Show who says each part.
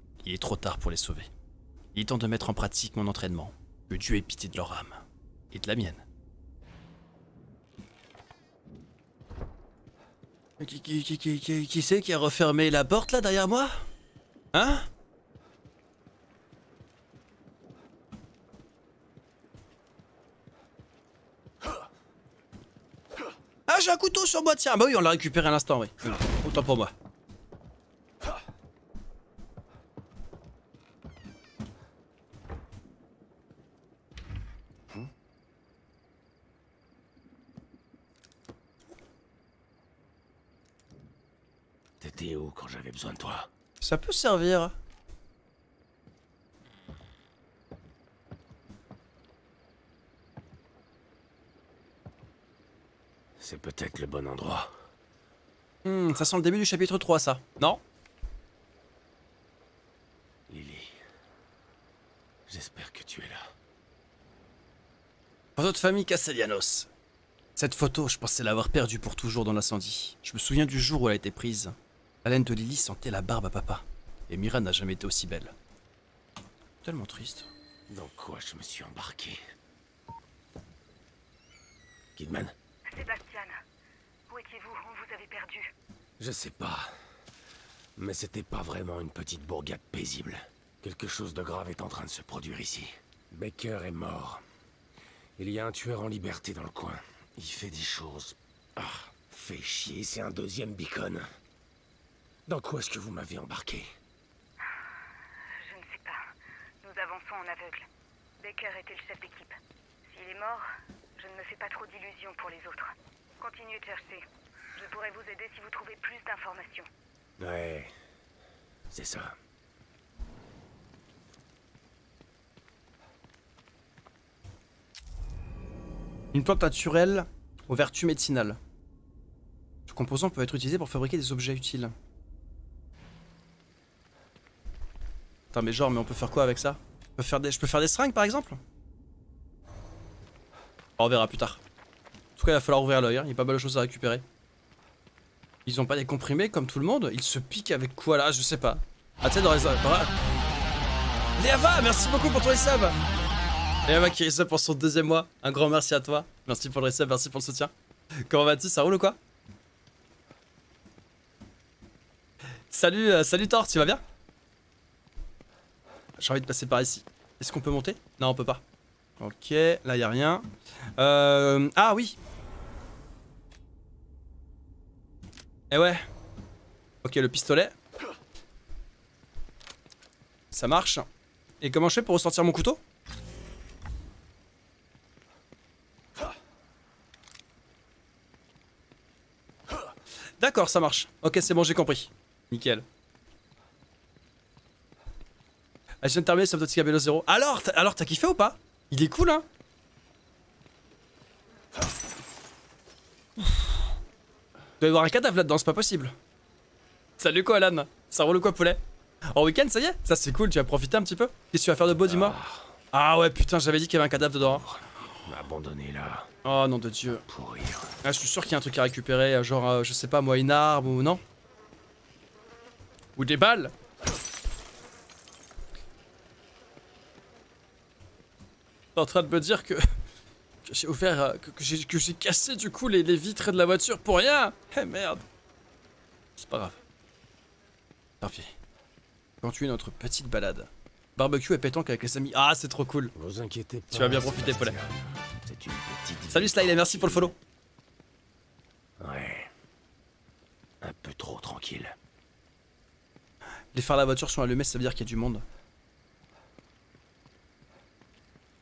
Speaker 1: Il est trop tard pour les sauver. Il est temps de mettre en pratique mon entraînement. Que Dieu ait pitié de leur âme. Et de la mienne. Qui, qui, qui, qui, qui, c'est qui a refermé la porte là derrière moi? Hein? Ah, j'ai un couteau sur moi, tiens. Bah oui, on l'a récupéré à l'instant, oui. Autant pour moi.
Speaker 2: T'étais où quand j'avais besoin de toi?
Speaker 1: Ça peut servir.
Speaker 2: C'est peut-être le bon endroit.
Speaker 1: Hmm, ça sent le début du chapitre 3, ça. Non?
Speaker 2: Lily. J'espère que tu es là.
Speaker 1: Photo de famille Castellanos. Cette photo, je pensais l'avoir perdue pour toujours dans l'incendie. Je me souviens du jour où elle a été prise. La laine de Lily sentait la barbe à papa. Et Mira n'a jamais été aussi belle. Tellement triste.
Speaker 2: Dans quoi je me suis embarqué? Kidman?
Speaker 3: Sébastien, où étiez-vous On vous avait perdu.
Speaker 2: Je sais pas. Mais c'était pas vraiment une petite bourgade paisible. Quelque chose de grave est en train de se produire ici. Baker est mort. Il y a un tueur en liberté dans le coin. Il fait des choses. Ah, fait chier, c'est un deuxième beacon. Dans quoi est-ce que vous m'avez embarqué
Speaker 3: Je ne sais pas. Nous avançons en aveugle. Baker était le chef d'équipe. S'il est mort, je ne me fais pas trop d'illusions pour les autres. Continuez de chercher. Je pourrais vous aider si vous trouvez plus d'informations.
Speaker 2: Ouais. C'est ça.
Speaker 1: Une plante naturelle aux vertus médicinales. Ce composant peut être utilisé pour fabriquer des objets utiles. Attends, mais genre, mais on peut faire quoi avec ça? Je peux, faire des, je peux faire des seringues par exemple? On verra plus tard. En tout cas, il va falloir ouvrir l'œil, hein. il y a pas mal de choses à récupérer. Ils ont pas des comprimés comme tout le monde Ils se piquent avec quoi là? Je sais pas. Ah, tu sais, dans les. Léava, merci beaucoup pour ton resub Léava qui resub pour son deuxième mois. Un grand merci à toi. Merci pour le resub, merci pour le soutien. Comment vas-tu? Ça roule ou quoi? Salut, euh, salut Thor, tu vas bien? J'ai envie de passer par ici. Est-ce qu'on peut monter? Non, on peut pas. Ok, là y a rien. Euh... Ah oui Eh ouais. Ok, le pistolet. Ça marche. Et comment je fais pour ressortir mon couteau? D'accord, ça marche. Ok, c'est bon, j'ai compris. Nickel. Ah, je viens de terminer Subnautica Below 0. Alors, alors t'as kiffé ou pas? Il est cool, hein. Il doit y avoir un cadavre là-dedans, c'est pas possible. Salut quoi, Alan. Ça roule ou quoi, poulet? En week-end, ça y est Ça, c'est cool, tu vas profiter un petit peu. Qu'est-ce que tu vas faire de beau, dis-moi? Ah. Ouais, putain, j'avais dit qu'il y avait un cadavre dedans. hein.
Speaker 2: m'a abandonné là,
Speaker 1: Oh, nom de Dieu. Ah, je suis sûr qu'il y a un truc à récupérer, genre, euh, je sais pas moi, une arme ou non? Ou des balles? T'es en train de me dire que, que j'ai ouvert, euh, que, que j'ai cassé du coup les, les vitres de la voiture pour rien Eh merde C'est pas grave. Pis. Continuez notre petite balade. Barbecue et pétanque avec les amis. Ah, c'est trop cool.
Speaker 2: Vous inquiétez pas.
Speaker 1: Tu vas bien profiter,
Speaker 2: petite.
Speaker 1: Salut et merci pour le follow.
Speaker 2: Ouais. Un peu trop tranquille.
Speaker 1: Les phares de la voiture sont allumés, ça veut dire qu'il y a du monde.